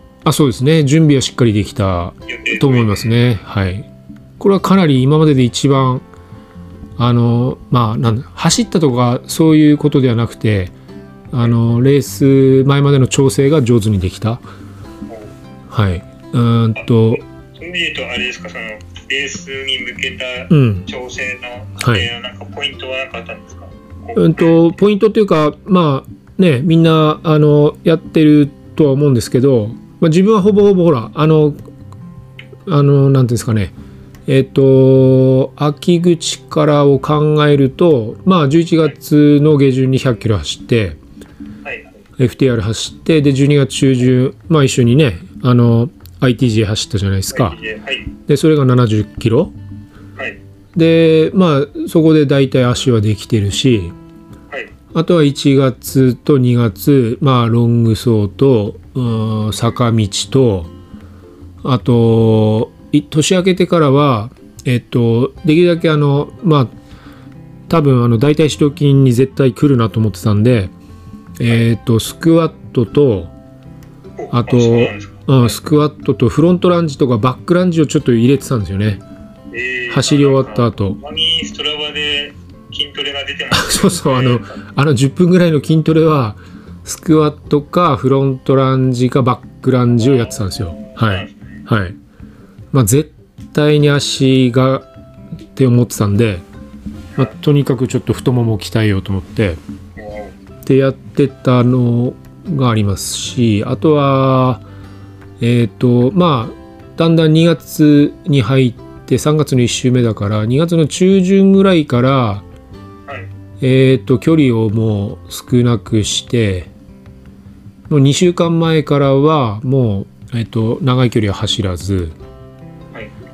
あそうですね準備はしっかりできた予定と思いますね。はい。これはかなり今までで一番、あの、まあ、なんだ走ったとかそういうことではなくて、あの、レース前までの調整が上手にできた。はい。うーんと、そういう意味で言うとあれですかそのレースに向けたうん。調整の、はいえーなんかポイントはなかったんですかうんと、ポイントというか、まあ、ね、みんな、あの、やってるとは思うんですけど、まあ、自分はほぼほぼほら、あの、あの、なんていうんですかね、えっ、と秋口からを考えるとまあ11月の下旬に100キロ走ってはいはい FTR 走ってで12月中旬まあ一緒にねあの ITJ 走ったじゃないですかはいはいでそれが70キロはいでまあそこで大体足はできてるしはいあとは1月と2月、まあ、ロング走と、うーん坂道と、あと、い年明けてからは、えっと、できるだけあの、まあ、多分、あの、大腿四頭筋に絶対来るなと思ってたんで、えっと、スクワットと、おあとそうなんですかうん、スクワットとフロントランジとかバックランジをちょっと入れてたんですよね。えー走り終わった後たまにストラバで筋トレが出てます、 そうそうあのあの10分ぐらいの筋トレはスクワットかフロントランジかバックランジをやってたんですよはいはいまあ絶対に足がって思ってたんで、まあ、とにかくちょっと太ももを鍛えようと思ってもでやってたのがありますしあとはえっ、とまあだんだん2月に入って3月の1週目だから2月の中旬ぐらいからうはいえー、と距離をもう少なくしてもう2週間前からはもう、えー、と長い距離は走らず はい